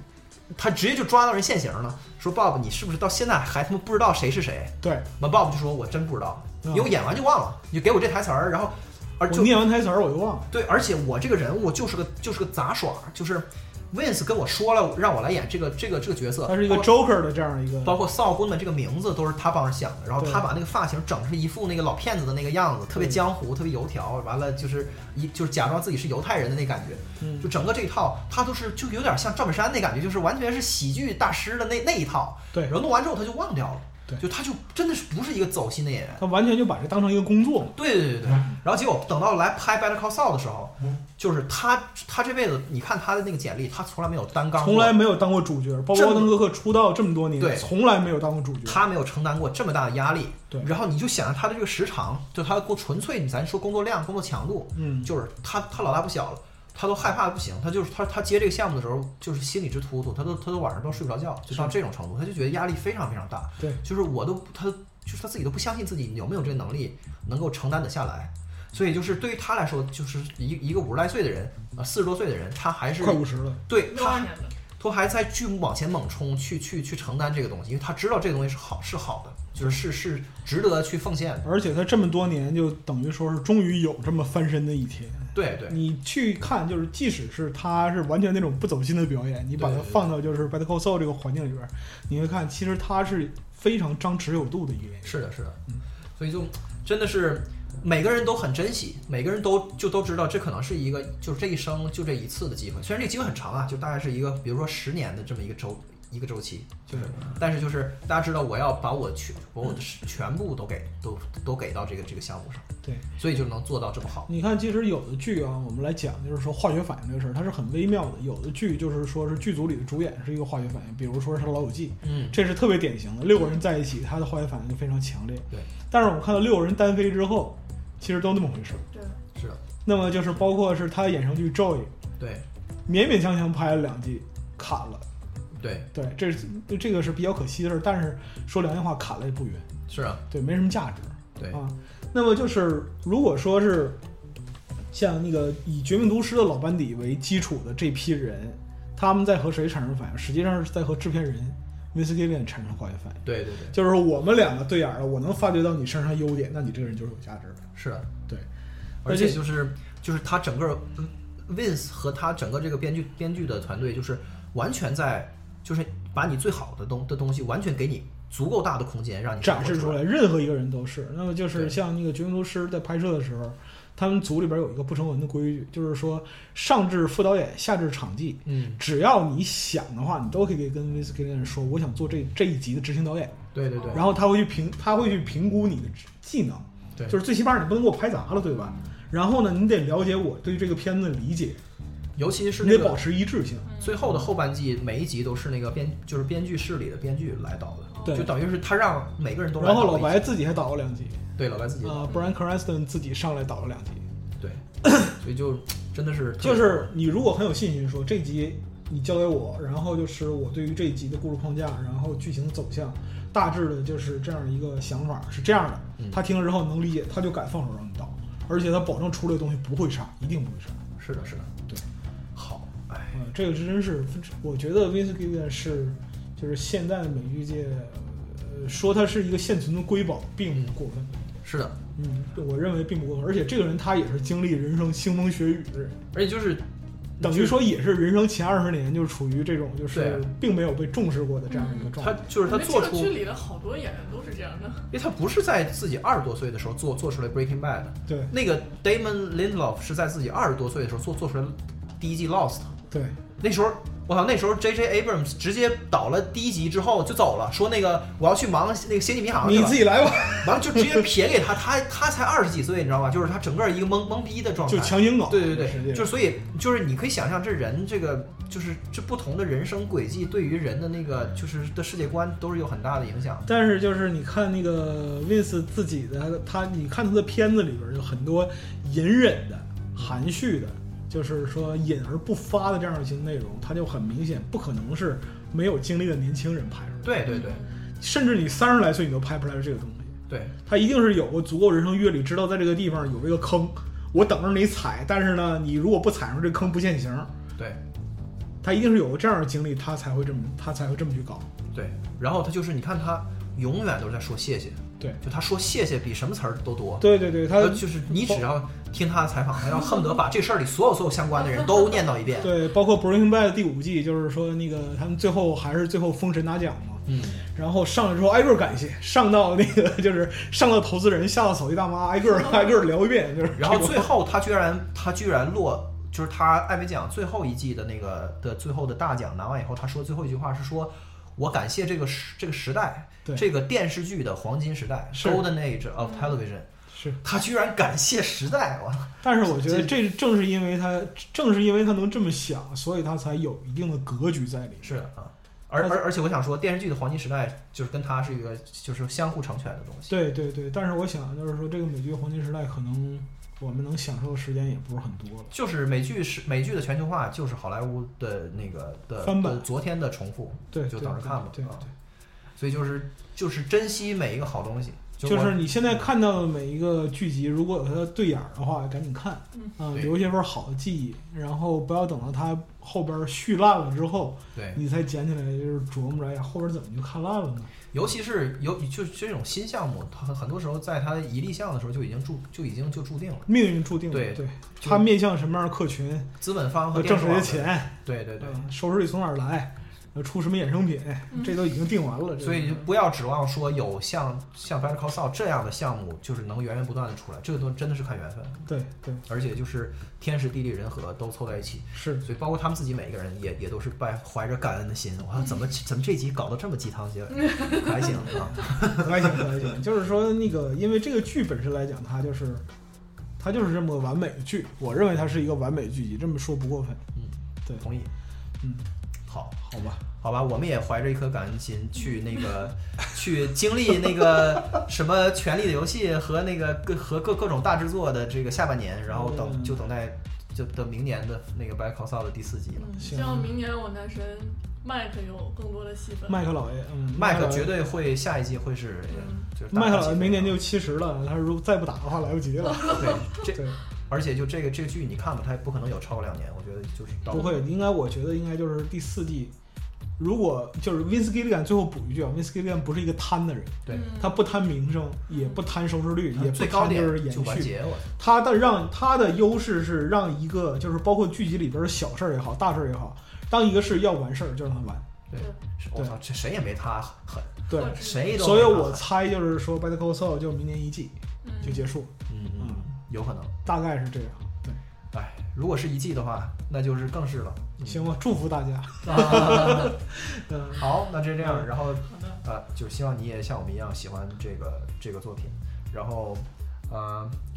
他直接就抓到人现行了，说 Bob 你是不是到现在还他妈不知道谁是谁？对，完 Bob 就说我真不知道，嗯因为我演完就忘了，你就给我这台词儿，然后而我就念完台词儿我就忘了，对，而且我这个人物就是个就是个杂耍，就是 Vince 跟我说了让我来演这个这个这个角色，他是一个包括 Joker 的这样一个包括邵坤的这个名字都是他帮着想的，然后对他把那个发型整成一副那个老骗子的那个样子，特别江湖，特别油条，完了就是一就是假装自己是犹太人的那感觉，嗯就整个这一套他都是就有点像赵本山那感觉，就是完全是喜剧大师的那那一套，对然后弄完之后他就忘掉了，对就他就真的是不是一个走心的演员。他完全就把这当成一个工作嘛。对对对对对。然后结果等到来拍《Better Call Saul》的时候嗯，就是他他这辈子你看他的那个简历，他从来没有单纲过，从来没有当过主角，包括这么沃登哥克出道这么多对年，从来没有当过主角。他没有承担过这么大的压力。对然后你就想想他的这个时长，就他的工纯粹，咱说工作量、工作强度，嗯，就是他他老大不小了，他都害怕的不行。他就是他他接这个项目的时候，就是心里直突突，他都他都晚上都睡不着觉，就到是这种程度，他就觉得压力非常非常大。对，就是我都他就是他自己都不相信自己有没有这个能力能够承担得下来。所以就是对于他来说，就是一一个五十来岁的人，啊四十多岁的人，他还是快五十了，对嗯六他二年的，都还在去往前猛冲，去去去承担这个东西，因为他知道这个东西是好是好的，就是是是值得去奉献的。而且他这么多年就等于说是终于有这么翻身的一天。对对你去看，就是即使是他是完全那种不走心的表演，你把它对对对放到就是《Better Call Saul》这个环境里边，你会看，其实他是非常张弛有度的一个演员。是的，是的嗯，所以就真的是每个人都很珍惜，每个人都就都知道这可能是一个就是这一生就这一次的机会。虽然这个机会很长啊，就大概是一个比如说十年的这么一个周一个周期，对，但是就是大家知道我要把我去把我的全部都给都都给到这个这个项目上，对，所以就能做到这么好。你看，其实有的剧啊，我们来讲就是说化学反应这个事儿，它是很微妙的。有的剧就是说是剧组里的主演是一个化学反应，比如说是《老友记》，嗯，这是特别典型的，六个人在一起，他的化学反应就非常强烈。对，但是我们看到六个人单飞之后，其实都那么回事儿。对，是的，那么就是包括是他的衍生剧《Joy》，对勉勉强强拍了两季，砍了。对对，这是这个是比较可惜的事儿，但是说良心话，砍了也不冤，是啊，对，没什么价值。对啊，那么就是如果说是像那个以《绝命毒师》的老班底为基础的这批人，他们在和谁产生反应？实际上是在和制片人 v i n c e g i l l i a n 产生化学反应。对对对，就是说我们两个对眼儿了，我能发掘到你身上优点，那你这个人就是有价值的。是的。对，而而且且就是就是他整个嗯 Vince 和他整个这个编剧编剧的团队，就是完全在就是把你最好的东的东西完全给你足够大的空间让你展发示挥出出来。来，任何一个人都是。那么就对是像那个《绝命毒师》在拍摄的时候，他们组里边有一个不成文的规矩，就是说上至副导演，下至场记，嗯，只要你想的话，你都可以跟威斯克利人说，我想做这这一集的执行导演，对对对然后他会去评，他会去评估你的技能，对就是最起码你不能给我拍砸了，对吧？然后呢，你得了解我对这个片子的理解，尤其是你那得保个持一致性。嗯最后的后半季，每一集都是那个编就是编剧室里的编剧来导哦的，对就等于是他让每个人都来然后导老一集白自己还导了两集，对老白自己啊、导 b r i a n Cranston 自己上来导了两集。对，所以就真的是特别就是你如果很有信心说这集你交给我，然后就是我对于这一集的故事框架，然后剧情走向，大致的就是这样一个想法是这样的嗯。他听了之后能理解，他就敢放手让你导，而且他保证出来的东西不会差，一定不会差。是的是的，对，好，哎，嗯、这个是真是，我觉得 Vince Gilligan 是就是现代美剧界，呃，说他是一个现存的瑰宝并不过分。是的，嗯，我认为并不过分，而且这个人他也是经历人生腥风血雨的人。而且就是等于说也是人生前二十年就处于这种就对嗯是并没有被重视过的这样一个状他态。就是他我觉得做这出个剧里的好多演员都是这样的，因为他不是在自己二十多岁的时候做做出来 Breaking Bad，的对那个 Damon Lindelof 是在自己二十多岁的时候做做出来第一季 Lost，对那时候我操，那时候 J.J. Abrams 直接导了第一集之后就走了，说那个我要去忙那个星际迷航去你了自，己来吧，完了就直接撇给他，他他才二十几岁，你知道吗？就是他整个一个懵懵逼的状态就。强行搞。对对实对，际就上是所以就是你可以想象，这人这个就是这不同的人生轨迹，对于人的那个就是的世界观都是有很大的影响的。但是就是你看那个 Vince 自己的他，你看他的片子里边有很多隐忍的、含蓄的，就是说隐而不发的这样一些内容，他就很明显不可能是没有经历的年轻人拍出来的。对对对甚至你三十来岁你都拍不出来这个东西。对，他一定是有过足够人生阅历，知道在这个地方有这个坑，我等着你踩。但是呢，你如果不踩上这个坑不现行，对他一定是有过这样的经历，他才会这么他才会这么去搞。对，然后他就是你看他永远都是在说谢谢，对，就他说谢谢比什么词儿都多。对对对，他就是你只要听他的采访，他要恨不得把这事儿里所有所有相关的人都念叨一遍。对包括《Breaking Bad》第五季，就是说那个他们最后还是最后封神拿奖嘛。嗯，然后上来之后挨个感谢，上到那个就是上到投资人，下到扫地大妈，挨个挨个聊一遍，就是然后这种最后他居然他居然落，就是他艾美奖最后一季的那个的最后的大奖拿完以后，他说最后一句话是说。我感谢这个时这个时代对，这个电视剧的黄金时代是，Golden Age of Television，是，他居然感谢时代，我但是我觉得这正是因为他正是因为他能这么想，所以他才有一定的格局在里面。是的啊。而而而且我想说，电视剧的黄金时代就是跟它是一个就是相互成全的东西。对对对，但是我想就是说，这个美剧黄金时代可能我们能享受的时间也不是很多了。就是美剧是美剧的全球化，就是好莱坞的那个的翻版的昨天的重复，对，就等着看吧对对啊对所以就是就是珍惜每一个好东西。对，我就是你现在看到的每一个剧集，如果有它的对眼儿的话，赶紧看，嗯啊，对留下份好的记忆，然后不要等到它后边续烂了之后，对，你才捡起来，就是琢磨着，哎呀，后边怎么就看烂了呢？尤其是有就就这种新项目，它很很多时候在它一立项的时候就已经注就已经就注定了，命运注定了，对对，就它面向什么样的客群，资本方和挣电视谁网的的，钱，对对对，嗯收视率从哪儿来，呃出什么衍生品，嗯这都已经定完了。这所以就个不要指望说有像像 Better Call Saul 这样的项目就是能源源不断的出来，这个东西真的是看缘分，对对而且就是天时地利人和都凑在一起，是，所以包括他们自己每一个人也也都是怀怀着感恩的心，我说 怎么怎么这集搞得这么鸡汤结尾，还行啊，不太行，不太 行。就是说，那个，因为这个剧本身来讲，它就是，它就是这么个完美的剧。我认为它是一个完美剧集，这么说不过分。嗯，对同意，嗯，好。好吧，好吧，我们也怀着一颗感恩心去那 个，去经历那个什么《权力的游戏》和那个各和各各种大制作的这个下半年，然后等嗯就等待就等明年的那个《Better Call Saul》的第四季了。嗯，行希望明年我男神麦克有更多的戏份。麦克老爷，嗯，麦克老爷绝对会下一季会是呃嗯就是大麦克大老起爷飞明年的就七十了，他如果再不打的话，来不及了。 对这，对，而且就这个这个剧你看吧，它也不可能有超过两年，我觉得就是到不会，应该我觉得应该就是第四季。如果就是 Vince Gilligan 最后补一句啊，Vince Gilligan 不是一个贪的人，对嗯他不贪名声，也不贪收视嗯率，也不最高贪点就是就延完续，结我。它的让它的优势是让一个就是包括剧集里边的小事儿也好，大事儿也好，当一个是要完事儿就让它完。我操，这谁也没他狠，对，嗯谁都没所以他我狠猜就是说《Better Call Saul》就明年一季嗯就结束，嗯嗯有可能。大概是这样。对，哎，如果是一季的话，那就是更是了。嗯行吧，祝福大家。 啊，嗯，好，那就这样，然后好的，呃，就希望你也像我们一样喜欢这个这个作品，然后呃，